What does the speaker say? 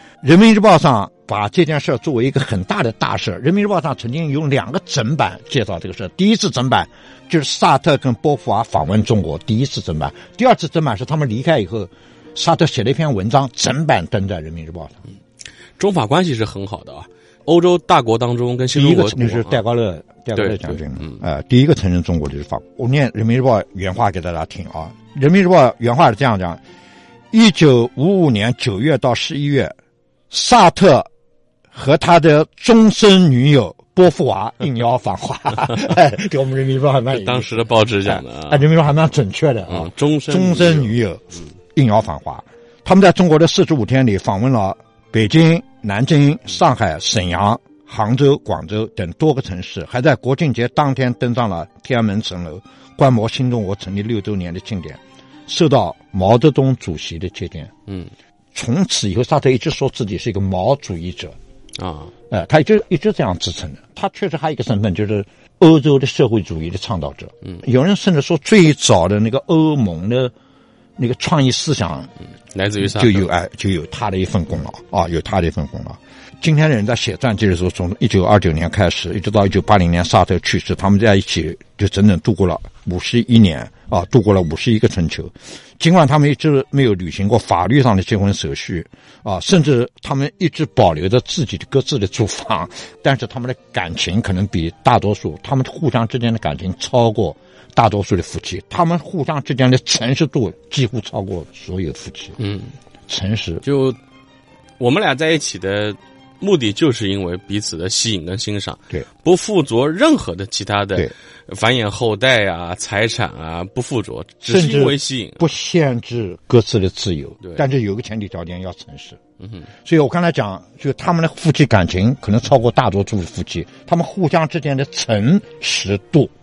人民日报》上把这件事作为一个很大的大事。《人民日报》上曾经有两个整版介绍这个事。第一次整版就是沙特跟波伏娃访问中国，第一次整版；第二次整版是他们离开以后，沙特写了一篇文章，整版登在《人民日报》上。中法关系是很好的啊，欧洲大国当中跟新中国那是戴高乐，戴高乐将军，嗯，呃，第一个承认中国就是法国。我念《人民日报》原话给大家听啊，《人民日报》原话是这样讲：一九五五年九月到十一月，萨特和他的终身女友波伏娃 应邀访华，给我们 《人民日报》还蛮当时的报纸讲的啊，《人民日报》还蛮准确的啊，终身终身女友应邀访华，他们在中国的四十五天里访问了北京。南京、上海、沈阳、杭州、广州等多个城市，还在国庆节当天登上了天安门城楼，观摩新中国成立六周年的庆典，受到毛泽东主席的接见。嗯，从此以后，沙特一直说自己是一个毛主义者。啊，呃，他一直一直这样自称的。他确实还有一个身份，就是欧洲的社会主义的倡导者。嗯，有人甚至说，最早的那个欧盟的那个创意思想。来自于就有哎，就有他的一份功劳啊，有他的一份功劳。今天的人在写传记的时候，从一九二九年开始，一直到一九八零年沙特去世，他们在一起就整整度过了五十一年啊，度过了五十一个春秋。尽管他们一直没有履行过法律上的结婚手续啊，甚至他们一直保留着自己的各自的住房，但是他们的感情可能比大多数，他们互相之间的感情超过。大多数的夫妻，他们互相之间的诚实度几乎超过所有夫妻。嗯，诚实。就我们俩在一起的目的，就是因为彼此的吸引跟欣赏。对，不附着任何的其他的繁衍后代啊、财产啊，不附着，只是因为吸引，不限制各自的自由。对，但是有个前提条件，要诚实。嗯哼。所以我刚才讲，就他们的夫妻感情可能超过大多数夫妻，他们互相之间的诚实度。